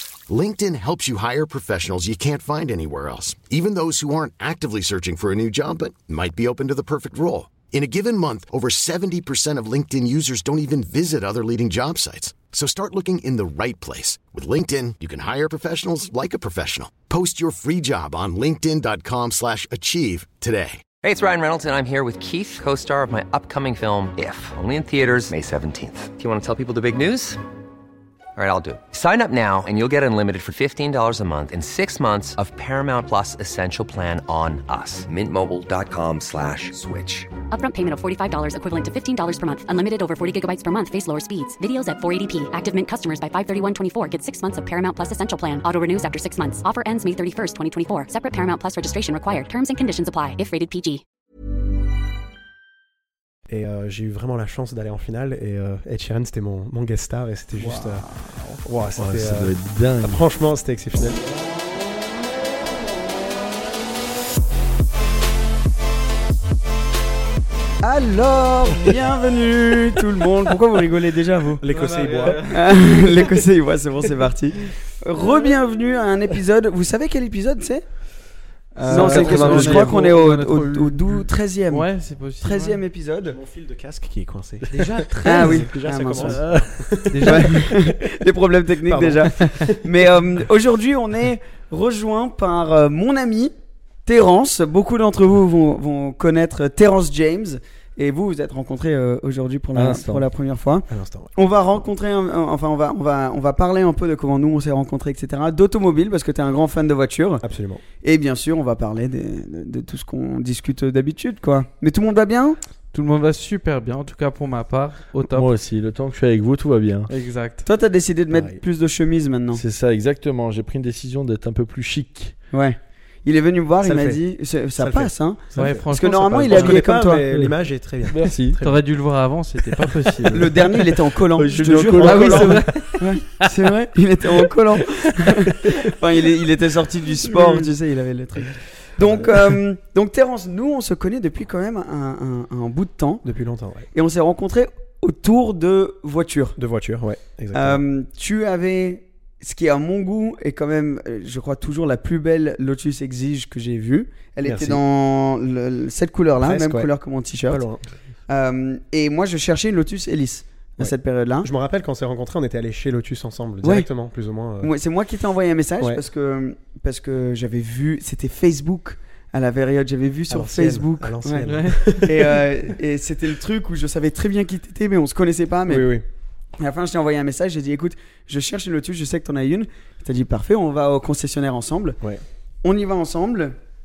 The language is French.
LinkedIn helps you hire professionals you can't find anywhere else, even those who aren't actively searching for a new job but might be open to the perfect role. In a given month, over 70% of LinkedIn users don't even visit other leading job sites. So start looking in the right place. With LinkedIn, you can hire professionals like a professional. Post your free job on linkedin.com slash achieve today. Hey, it's Ryan Reynolds, and I'm here with Keith, co-star of my upcoming film, If, only in theaters May 17th. Do you want to tell people the big news? All right, I'll do. it. Sign up now and you'll get unlimited for $15 a month and six months of Paramount Plus Essential Plan on us. Mintmobile.com slash switch. Upfront payment of $45 equivalent to $15 per month. Unlimited over 40 gigabytes per month. Face lower speeds. Videos at 480p. Active Mint customers by 531.24 get six months of Paramount Plus Essential Plan. Auto renews after six months. Offer ends May 31st, 2024. Separate Paramount Plus registration required. Terms and conditions apply if rated PG. Et euh, j'ai eu vraiment la chance d'aller en finale. Et euh, Ed Sheeran, c'était mon, mon guest star. Et c'était juste. euh, wow, c'était, Ouais, ça euh, doit être dingue. franchement, c'était exceptionnel. Alors, bienvenue tout le monde. Pourquoi vous rigolez déjà vous L'Écossais, il boit. Ah, L'Écossais, il voit, c'est bon, c'est parti. Rebienvenue à un épisode. Vous savez quel épisode c'est Non, c'est Je crois qu'on est au, au, au 12, 13e. Ouais, c'est possible. 13e épisode. Mon fil de casque qui est coincé. Déjà, Ah oui, Déjà, Ah, ça mince. commence. Déjà, des problèmes techniques Pardon. déjà. Mais euh, aujourd'hui, on est rejoint par euh, mon ami Terence. Beaucoup d'entre vous vont, vont connaître Terence James. Et vous, vous êtes rencontrés euh, aujourd'hui pour, À la- l'instant. pour la première fois. À l'instant, ouais. On va rencontrer, un- un- enfin, on va, on, va, on va parler un peu de comment nous on s'est rencontrés, etc. D'automobile, parce que tu es un grand fan de voiture. Absolument. Et bien sûr, on va parler des- de, de tout ce qu'on discute d'habitude, quoi. Mais tout le monde va bien Tout le monde va super bien, en tout cas pour ma part, au top. Moi aussi, le temps que je suis avec vous, tout va bien. Exact. Toi, t'as décidé de mettre Pareil. plus de chemises maintenant. C'est ça, exactement. J'ai pris une décision d'être un peu plus chic. Ouais. Il est venu me voir, Ça il le m'a fait. dit, ça, ça le passe, hein. Parce Ouais, que franchement, normalement, c'est il pas- est Je connais habillé pas, comme toi. mais Le- L'image est très bien. Merci. T'aurais dû le voir avant, c'était pas possible. Le dernier, il était en collant. Ouais, je je te l'ai en jure. collant. Ah oui, Collant. c'est vrai. Ouais, c'est vrai. Il était en collant. enfin, il, est- il était sorti du sport, tu sais, il avait le truc. Donc, euh, donc Terence, nous, on se connaît depuis quand même un, un- un bout de temps. Depuis longtemps, ouais. Et on s'est rencontrés autour de voitures. De voiture, ouais. Exactement. Euh, tu avais, ce qui à mon goût est quand même, euh, je crois, toujours la plus belle Lotus Exige que j'ai vue. Elle Merci. était dans le- le- cette couleur-là, Presque, même ouais. couleur que mon Pas t-shirt. loin. Euh, et moi, je cherchais une Lotus Hélice à Ouais. cette période-là. Je me rappelle quand on s'est rencontrés, on était allés chez Lotus ensemble, Hein Ouais. directement, plus ou moins. euh, Ouais, c'est moi qui t'ai envoyé un message Ouais. parce que, parce que j'avais vu, c'était Facebook à la période, j'avais vu sur l'ancienne, Facebook. à l'ancienne. Ouais. Ouais. et euh, et c'était le truc où je savais très bien qui t'étais, mais on se connaissait pas. Mais Oui, oui. à la fin, je t'ai envoyé un message, j'ai dit écoute, je cherche une Lotus, je sais que t'en as une. T'as dit parfait, on va au concessionnaire ensemble. Ouais. On y va ensemble.